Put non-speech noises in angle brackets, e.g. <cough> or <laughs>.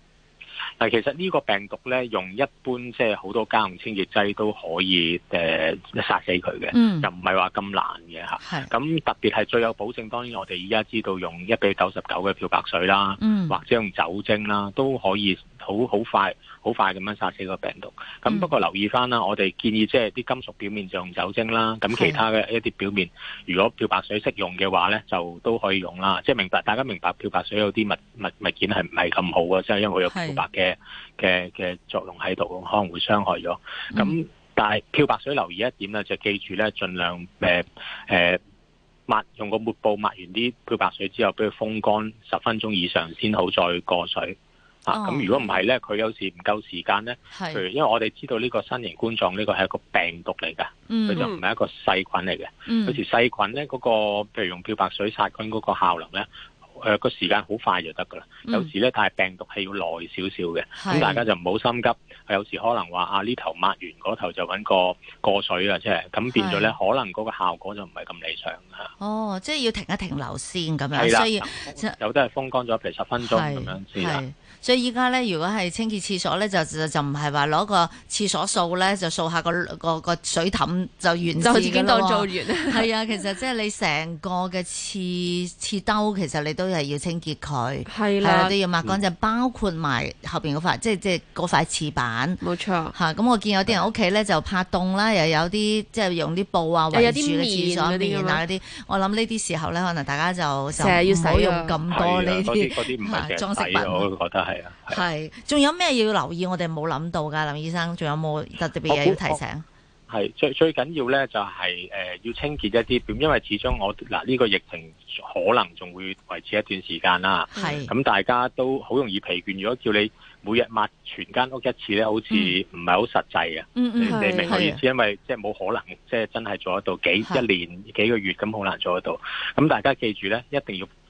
但其實呢個病毒咧，用一般即係好多家用清潔劑都可以誒、呃、殺死佢嘅，嗯就，啊唔係話咁難嘅嚇。係，咁特別係最有保證，當然我哋而家知道用一比九十九嘅漂白水啦，嗯，或者用酒精啦，都可以好好快好快咁樣殺死個病毒。咁嗯不過留意翻啦，我哋建議即係啲金屬表面就用酒精啦，咁係其他嘅一啲表面，如果漂白水適用嘅話咧，就都可以用啦。即係明白，大家明白漂白水有啲物物物件係唔係咁好啊，即係因為佢有係漂白嘅嘅嘅作用喺度，可能會傷害咗。嗯咁但係漂白水留意一點咧，就記住咧，盡量誒誒抹用個抹布抹完啲漂白水之後，俾佢風乾十分鐘以上先好再過水。啊，哦咁如果唔係咧，佢有時唔夠時間咧，譬係，如因為我哋知道呢個新型冠狀呢個係一個病毒嚟㗎，佢就嗯唔係一個細菌嚟嘅。有時嗯，細菌咧嗰、個，譬如用漂白水殺菌嗰個效能咧，誒、個時間好快就得㗎啦。嗯有時咧，但係病毒係要耐少少嘅。咁大家就唔好心急，有時可能話啊呢頭抹完嗰頭就揾個過水啊，即係咁變咗咧，可能嗰個效果就唔係咁理想啊。哦，即係要停一停留先咁樣，係所以啦，即咁有都係風乾咗，譬如十分鐘咁樣先啦。係，所以依家咧，如果係清潔廁所咧，就就就唔係話攞個廁所掃咧，就掃下個個個水氹就完事就已經當做做完，<laughs> 係係啊，其實即係你成個嘅廁廁兜，其實你都係要清潔佢，係啦，啦都，要抹嗯乾淨，包括埋後邊嗰塊，即係即係嗰塊廁板。冇錯，吓，咁我見有啲人屋企咧就拍凍啦，又有啲即係用啲布啊又有圍啲住嘅廁所棉嗰啲㗎面嘛啊嗰啲，我諗呢啲時候咧，可能大家就就成日要唔好洗用啊咁多係呢啦嗰啲啲 <laughs> 嗰啲唔啊係成裝飾日睇品啊，我覺得係啊。係係，仲有咩要留意？我哋冇諗到㗎，林醫生，仲有冇特別嘢要提醒？係最最緊要咧，就係、誒、要清潔一啲，因為始終我嗱呢、個疫情可能仲會維持一段時間啦。嗯係咁大家都好容易疲倦，如果叫你每日抹全間屋一次咧，好似唔係好實際嘅。嗯你嗯係你明我意係啊思，因為即係冇可能，即係真係做得到幾係一年幾個月咁好難做得到。咁大家記住咧，一定要